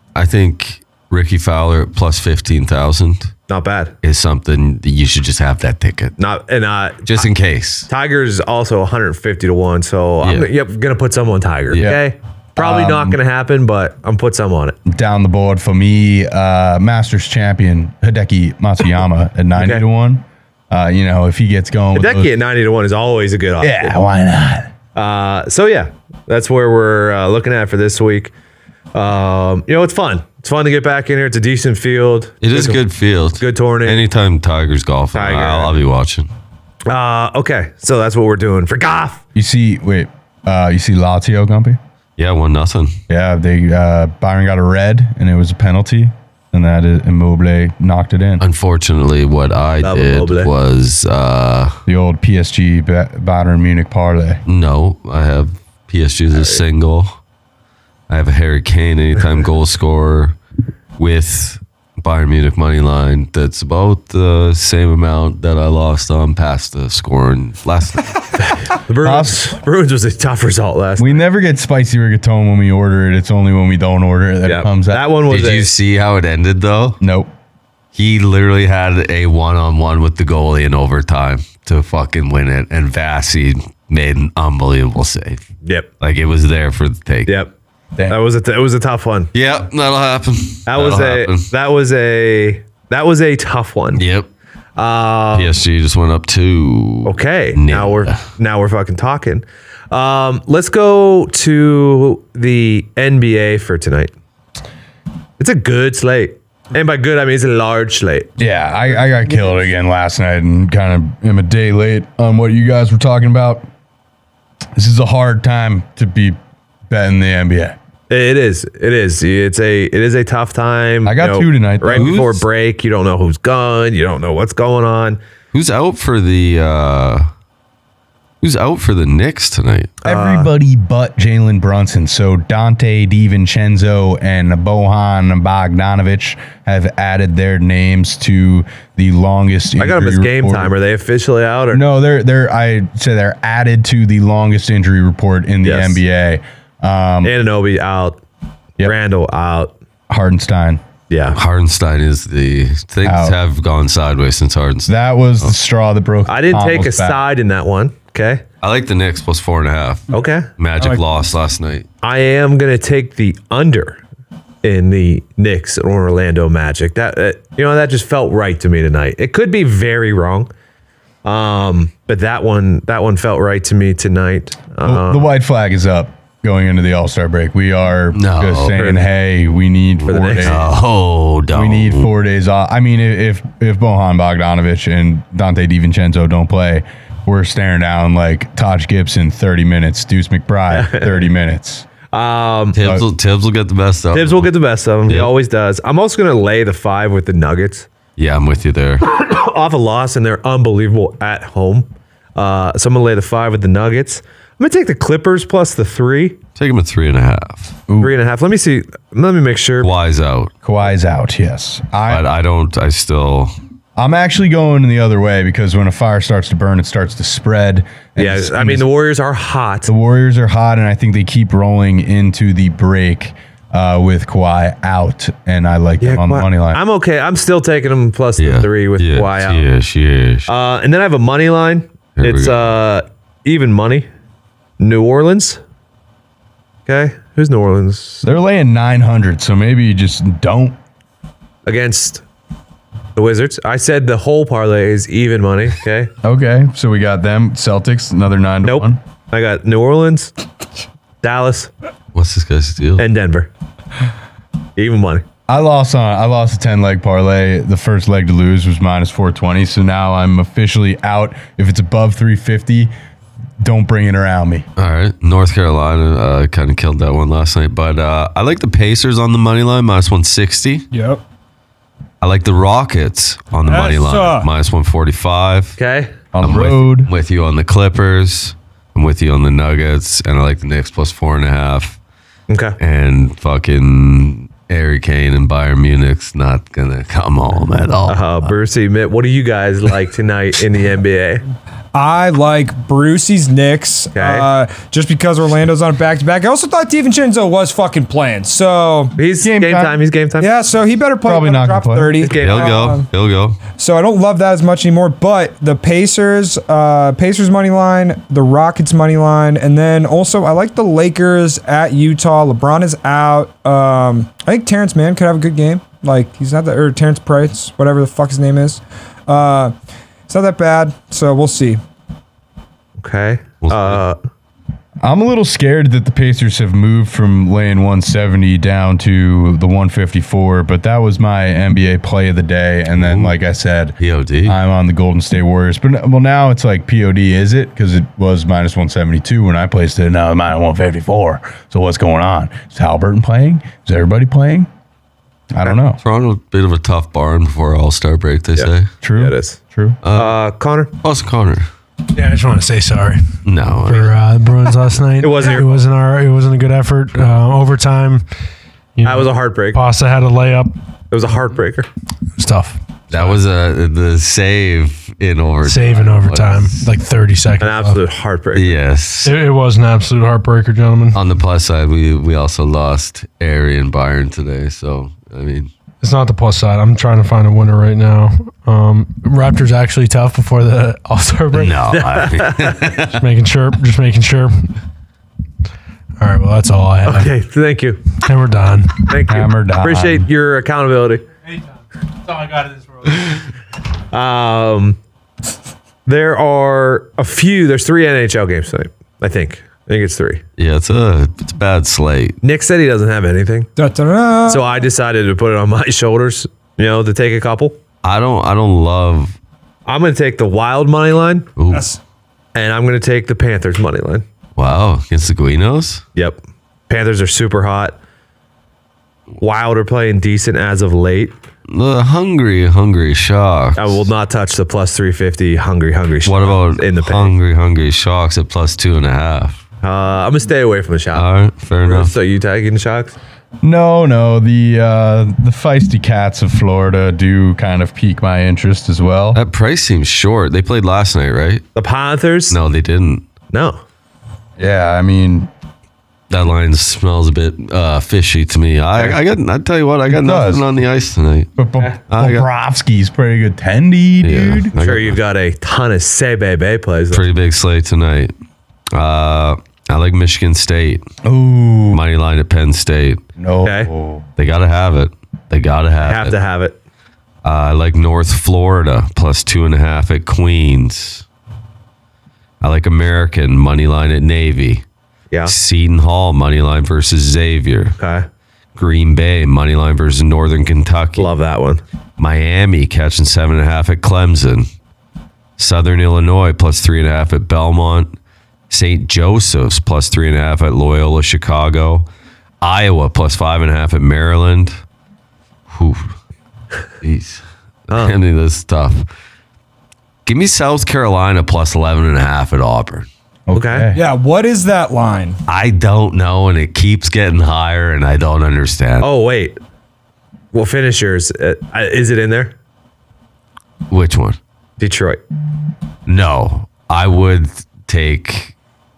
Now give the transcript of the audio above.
I think Ricky Fowler at plus fifteen thousand not bad. is something that you should just have that ticket Not and uh, just in case. Tiger's also 150 to one, so I'm Yeah. gonna, yep, gonna put some on Tiger. Yeah. Um, Okay, probably not gonna happen, but I'm put some on it. Down the board for me, uh, Masters champion Hideki Matsuyama at 90 Okay. to 1. Uh, you know, if he gets going with Hideki those- at 90 to one is always a good option. yeah, why not? Uh, so yeah, that's where we're uh, looking at for this week. Um, you know, it's fun. It's fun to get back in here. It's a decent field. It is a good field. Good tournament. Anytime Tiger's golfing, Tiger. I'll, I'll be watching. Uh, okay, so that's what we're doing for golf. You see, wait, uh, you see Lazio, Gumpy? Yeah, one nothing. Yeah, they uh, Byron got a red and it was a penalty, and that is, Immobile knocked it in. Unfortunately, what I Double did Mobley. was uh, The old PSG Ba- Bayern Munich parlay. no. I have PSG as a single. I have a Harry Kane anytime goal scorer with Bayern Munich money line. That's about the same amount that I lost on pasta scoring last night. The Bruins, Bruins was a tough result last. We never get spicy rigatone when we order it. It's only when we don't order it that Yeah, it comes out. that one was Did a, you see how it ended though? Nope. He literally had a one-on-one with the goalie in overtime to fucking win it, and Vasi made an unbelievable save. yep, Like it was there for the take. yep. Damn. That was a t- it was a tough one. Yep, that'll happen. That was a That'll happen. that was a that was a tough one. Yep. PSG just went up two. Um, Okay, Nil. now we're now we're fucking talking. Um, let's go to the NBA for tonight. It's a good slate, and by good I mean it's a large slate. Yeah, I, I got killed again last night and kind of am a day late on what you guys were talking about. This is a hard time to be betting the NBA. It is, it is, it's a it is a tough time. I got You know, two tonight, though. Right Who's- before break, you don't know who's gone, you don't know what's going on. Who's out for the uh Who's out for the Knicks tonight? Uh, Everybody but Jalen Brunson. So Dante DiVincenzo and Bohan Bogdanovich have added their names to the longest. I got them as injury game report. time. Are they officially out or No, they're they're. I say they're added to the longest injury report in the Yes. NBA. Um, Ananobi out, Yep. Randall out. Hardenstein. Yeah, Hardenstein is the things Out. have gone sideways since Hardenstein. That was the straw that broke. I didn't take a Pavel's back. side in that one. Okay, I like the Knicks plus four and a half. okay. Magic I like- lost last night. I am going to take the under in the Knicks and Orlando Magic. That, that you know that just felt right to me tonight. It could be very wrong, um, but that one that one felt right to me tonight. Uh, the white flag is up going into the All Star break. We are No. just saying, hey, we need four the days. next- Oh, don't. We need four days off. I mean, if if, if Bohan Bogdanovich and Dante Divincenzo don't play, we're staring down like Taj Gibson, thirty minutes, Deuce McBride, thirty minutes. Tibbs will, Tibbs will get the best of Tibbs them. will get the best of him. He always does. I'm also going to lay the five with the Nuggets. Yeah, I'm with you there. off a loss and they're unbelievable at home. Uh, so I'm gonna lay the five with the Nuggets. I'm gonna take the Clippers plus the three, Take him at three and a half. three and a half. Let me see. Let me make sure. Wise out, Kawhi's out. Yes, I but I don't. I still. I'm actually going the other way because when a fire starts to burn, it starts to spread. And Yeah, it's- I mean the Warriors are hot. The Warriors are hot, and I think they keep rolling into the break uh, with Kawhi out, and I like them on Kawhi- the money line. I'm okay. I'm still taking them plus Yeah, the three with yeah, Kawhi out. Yes, yes. Uh, and then I have a money line. Here we it's go. uh, even money. New Orleans. Okay, who's New Orleans They're laying 900, so maybe you just don't. against the Wizards? I said the whole parlay is even money. Okay. Okay, so we got them Celtics, another nine to Nope. one. I got New Orleans, Dallas, What's this guy's deal? and Denver. Even money. I lost on I lost a 10 leg parlay. The first leg to lose was minus 420, so now I'm officially out. If it's above 350, don't bring it around me. All right, North Carolina uh, kind of killed that one last night, but uh, I like the Pacers on the money line minus one sixty. Yep. I like the Rockets on the money Yes, line sir. minus one forty five. Okay. On I'm the with- road, With, you on the Clippers. I'm with you on the Nuggets, and I like the Knicks plus four and a half. Okay. And fucking Harry Kane and Bayern Munich's not gonna come home at all. Uh, Brucey, Mitt, what do you guys like tonight in the NBA? I like Brucey's Knicks uh, just because Orlando's on back to back. I also thought DiVincenzo was fucking playing. So, He's game, Game time. time. He's game time. yeah, so he better play. Probably He better not gonna drop play. 30. He's game He'll time. Uh-huh. go. He'll go. So I don't love that as much anymore. But the Pacers, uh, Pacers money line, the Rockets money line, and then also I like the Lakers at Utah. LeBron is out. Um, I think Terrence Mann could have a good game. Like he's not that or Terrence Price, whatever the fuck his name is. Uh, it's not that bad. So we'll see. Okay. We'll see. Uh, I'm a little scared that the Pacers have moved from laying 170 down to the 154, but that was my NBA play of the day. And then, like I said, POD. I'm on the Golden State Warriors. But well, now it's like POD, is it? Because it was minus 172 when I placed it. Now it's minus 154. So what's going on? Is Halliburton playing? Is everybody playing? I don't know. Toronto, bit of a tough barn before All Star break. They say. True. yeah, it is. True. Uh, Connor, Plus Connor. Yeah, I just want to say sorry No, I- for uh, the Bruins last night. It wasn't It your- wasn't our. It wasn't a good effort. Uh, overtime. You that was a heartbreak. It Pasta had a layup. was a heartbreaker. It's tough. that was a the save in overtime. Save in overtime, like 30 An seconds. left. absolute heartbreak. Yes. It, it was an absolute heartbreaker, gentlemen. On the plus side, we we also lost Ari and Byron today. So I mean, It's not the plus side. I'm trying to find a winner right now. Um, Raptors actually tough before the All Star break. no. I Just making sure. Just making sure. All right. Well, that's all I have. Okay. Thank you. And we're done. Thank you. Hammer down. Appreciate your accountability. That's all I got in this world. Um, there are a few. There's three NHL games tonight. I think. I think it's three. yeah, it's a it's a bad slate. Nick said he doesn't have anything. Da-da-da. So I decided to put it on my shoulders, you know, to take a couple. I don't I don't love. I'm going to take the Wild money line Ooh, Yes. and I'm going to take the Panthers money line. Wow, against the Guinos. Yep. Panthers are super hot. Wild are playing decent as of late. The hungry, hungry sharks. I will not touch the plus 350 hungry, hungry. What about in the pen? hungry, hungry sharks at plus two and a half? Uh, I'm going to stay away from the All shot. right, fair enough. so you taking shocks? No, no. The uh, the feisty cats of Florida do kind of pique my interest as well. That price seems short. They played last night, right? The Panthers? No, they didn't. No. Yeah, I mean, That line smells a bit uh, fishy to me. I, I got. I tell you what, I got does. nothing on the ice tonight. but but Ah, I got- Bobrovsky's pretty good tendy, Yeah, dude. I Sure, got you've got a ton of Sebebe plays. though. pretty big slate tonight. Uh, I like Michigan State. Ooh, Money line at Penn State. no. Okay. They got to have it. They got to have, Have it. Uh, to have it. I like North Florida plus two and a half at Queens. I like American money line at Navy. Yeah. Seton Hall money line versus Xavier. Okay. Green Bay money line versus Northern Kentucky. Love that one. Miami catching seven and a half at Clemson. Southern Illinois plus three and a half at Belmont. St. Joseph's plus three and a half at Loyola Chicago. Iowa plus five and a half at Maryland. Whew. Jeez. Any of this stuff. Give me South Carolina plus 11 and a half at Auburn. Okay. Yeah, what is that line? I don't know, and it keeps getting higher, and I don't understand. Oh wait. Well, finish yours. Uh, I- is it in there? Which one? Detroit. No, I would take